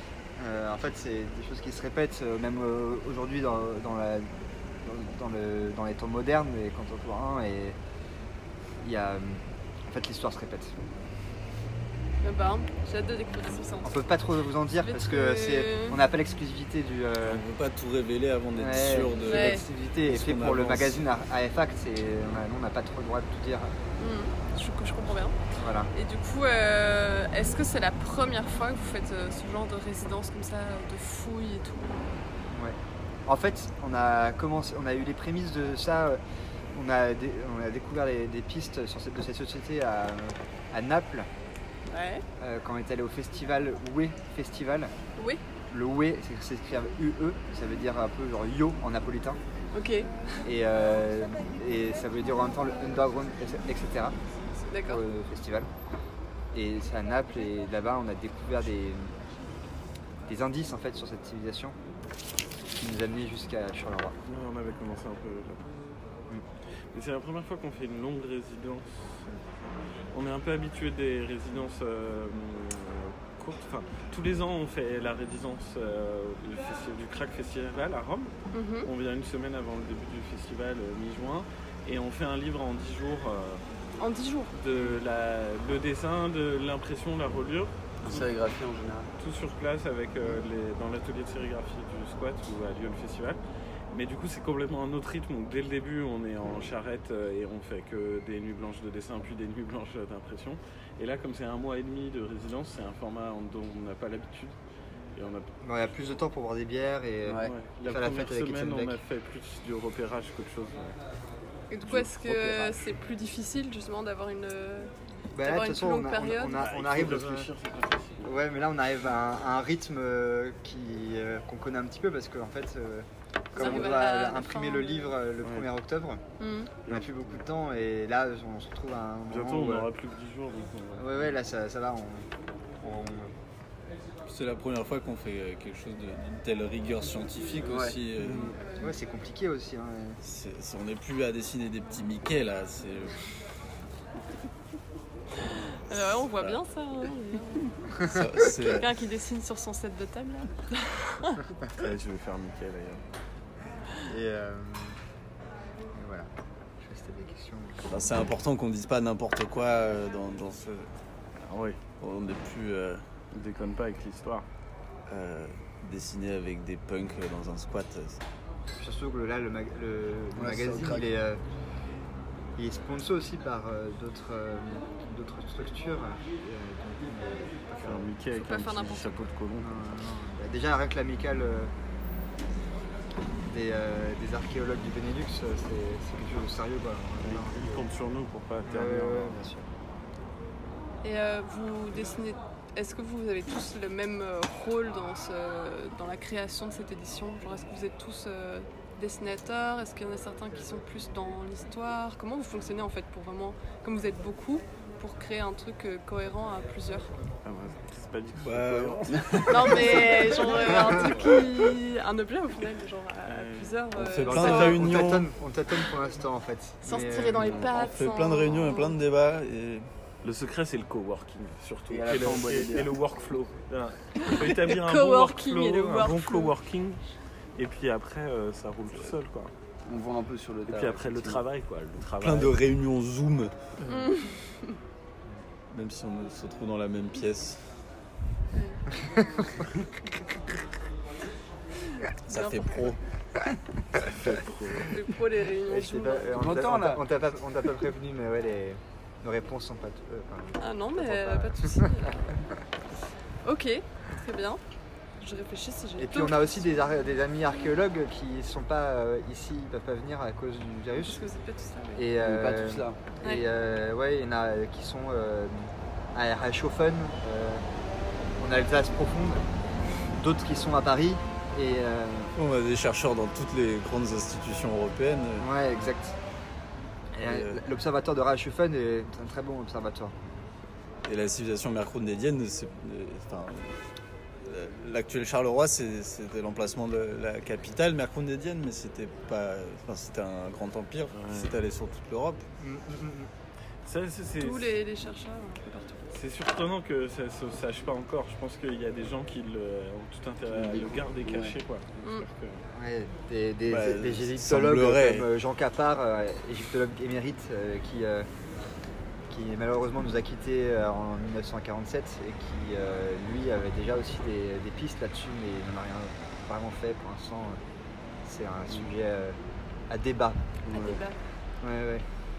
en fait, c'est des choses qui se répètent, euh, même euh, aujourd'hui dans, dans la- dans- dans le- dans les temps modernes et contemporains. Et il y a, euh, en fait, l'histoire se répète. Ah bah, j'ai hâte de découvrir ce sens. On peut pas trop vous en dire parce que Mais- c'est, on n'a pas l'exclusivité du. euh, On ne peut pas tout révéler avant d'être ouais, sûr de. Ouais. L'exclusivité est Est-ce faite qu'on pour le avance magazine Ar- Artefact et euh, on a- nous, on n'a pas trop le droit de tout dire. Hmm, je, je comprends bien. Voilà. Et du coup, euh, est-ce que c'est la première fois que vous faites euh, ce genre de résidence comme ça, de fouilles et tout En fait, on a commencé, on a eu les prémices de ça. euh, On a, dé- on a découvert les- des pistes sur cette, de cette société à, à Naples Ouais. euh, quand on est allé au festival WE Festival. Oui. Le WE, c'est c'est écrit avec UE, ça veut dire un peu genre yo en napolitain. Ok, Et, euh, et ça veut dire en même temps le underground, etc. pour d'accord. le festival. Et c'est à Naples et là-bas on a découvert des, des indices en fait sur cette civilisation qui nous amenaient jusqu'à Charleroi. Ouais, on avait commencé un peu là. Mm. Mais c'est la première fois qu'on fait une longue résidence. On est un peu habitué des résidences euh, courtes. Enfin, tous les ans, on fait la résidence euh, le festi- du Crack Festival à Rome. Mhm. On vient une semaine avant le début du festival, euh, mi-juin. Et on fait un livre en 10 jours euh, En 10 jours. de la, le dessin, de l'impression, la reliure. En sérigraphie en général. Tout sur place avec, euh, les- dans l'atelier de sérigraphie du squat où a lieu le festival. Mais du coup, c'est complètement un autre rythme. Donc, dès le début, on est en charrette euh, et on fait que des nuits blanches de dessin, puis des nuits blanches euh, d'impression. Et là, comme c'est un mois et demi de résidence, c'est un format en- dont on n'a pas l'habitude. Et on a Mais on a plus de temps pour boire des bières et euh, Ouais. ouais, la Faire la première fête avec Ah, semaine, Étienne on a Beck. fait plus du repérage qu'autre chose. Et du coup, Jour est-ce que repérage. c'est plus difficile justement d'avoir une. euh, Bah, là, D'avoir de toute une façon plus longue on, a- on a- période. on a- on arrive de dans un- Bah, réfléchir, c'est pas facile. Ouais mais là on arrive à un, à un rythme euh, qui euh, qu'on connaît un petit peu parce que en fait euh, Ça comme on arrive à doit la- à la imprimer fin, le euh, livre euh, le Ouais. 1er octobre, hmm. on a plus beaucoup de temps et là on se retrouve à un moment Bientôt, où, on euh, aura plus que 10 jours. donc on va- Ouais ouais là ça, ça va on- on, C'est la première fois qu'on fait euh, quelque chose de- d'une telle rigueur scientifique Ouais. aussi. euh, Ouais, c'est compliqué aussi. Hein. c'est- c'est- on n'est plus à dessiner des petits Mickey là. c'est- Alors, Ah, ouais, on voit bien ça. hein. ça- c'est- Quelqu'un qui dessine sur son set de table là. Ouais, je vais faire Mickey d'ailleurs. Et, euh, et voilà. Je sais pas si t'as des questions. Enfin, Bah, c'est important qu'on dise pas n'importe quoi euh, dans, dans ce. Ah ouais, On n'est plus euh, déconne pas avec l'histoire. euh, dessiné avec des punks dans un squat. Surtout que là, le, mag- le- le Ouais, c'est magazine, au crack. il est, euh, il est sponsor aussi par euh, d'autres euh, d'autres structures. Euh, donc, on peut pas faire- Faire Mickey avec pas un faire petit n'importe chapeau de Non, colombe. non, non. Bah, Déjà, rien que l'amical, euh, des, euh, des archéologues du Benelux, euh, c'est c'est quelque chose de sérieux quoi. Ils ils comptent sur nous pour pas Ouais, terminer. ouais, ouais, bien sûr. Et euh, vous dessinez. Est-ce que vous avez tous le même euh, rôle dans, ce- dans la création de cette édition Genre, est-ce que vous êtes tous euh, dessinateurs Est-ce qu'il y en a certains qui sont plus dans l'histoire Comment vous fonctionnez en fait pour vraiment. Comme vous êtes beaucoup, pour créer un truc euh, cohérent à plusieurs Ah ouais, c'est pas dit que ce soit Bah, cohérent. Non mais genre euh, un truc qui. Un objet au final, genre à, à Ouais. plusieurs. euh, On fait On plein tâtonne- de sans- réunions. On tâtonne, on tâtonne pour l'instant en fait. Sans se Mais, tirer dans les euh, pattes. On fait sans- plein de réunions et plein de débats. Et... Le secret, c'est le coworking, surtout. Et à la Et le, fin, on boit des et- bières. et le workflow. Voilà. Il faut établir un, bon coworking workflow, et le un bon workflow. coworking. Et puis après, euh, ça roule tout seul. Quoi. On voit un peu sur le Et tas. puis après, le effectivement. travail. Quoi. Le travail. Plein de réunions Zoom. Mm. Même si on se trouve dans la même pièce. Ça Bien fait pro. Le pro des réunions. ouais, je sais Zoom. pas, euh, on Tu t'a- m'entends, on t'a- là On t'a pas, on t'a pas prévenu, mais ouais, les, nos réponses sont pas. t- euh, enfin, Ah non, T'entends mais pas, pas ouais. de soucis. ok, très bien. Je réfléchis si j'ai Et puis on a aussi des, ar- des amis archéologues qui sont pas euh, ici, ils peuvent pas venir à cause du Parce virus. que vous êtes pas tout ça. ouais. Et, Mais Pas euh, tous là. Ouais. Et euh, ouais, il y en a euh, qui sont euh, à Reichshofen, euh, en Alsace profonde, d'autres qui sont à Paris. Et euh, On a des chercheurs dans toutes les grandes institutions européennes. ouais, exact. Et, Et, euh, euh, L'observatoire de Reichshofen est un très bon observatoire. Et la civilisation mercronidienne, c'est. euh, Enfin, euh, L'actuel Charleroi, c'est- c'était l'emplacement de la capitale mercronidienne, mais c'était pas. Enfin, c'était un grand empire Ouais. qui s'étalait sur toute l'Europe. Ça, c'est- c'est- Tous les, les chercheurs, un peu partout. C'est surprenant que ça se sache pas encore. Je pense qu'il y a des gens qui le- ont tout intérêt à le garder caché. Quoi. Mm. C'est-à-dire que- Ouais, des, des, Bah, des égyptologues semblerait. comme euh, Jean Capard, euh, égyptologue émérite, euh, qui, euh, qui malheureusement nous a quittés euh, en 1947 et qui, euh, lui, avait déjà aussi des, des pistes là-dessus, mais il n'en a rien vraiment fait pour l'instant. euh, C'est un sujet euh, à débat. À débat. Ouais, ouais.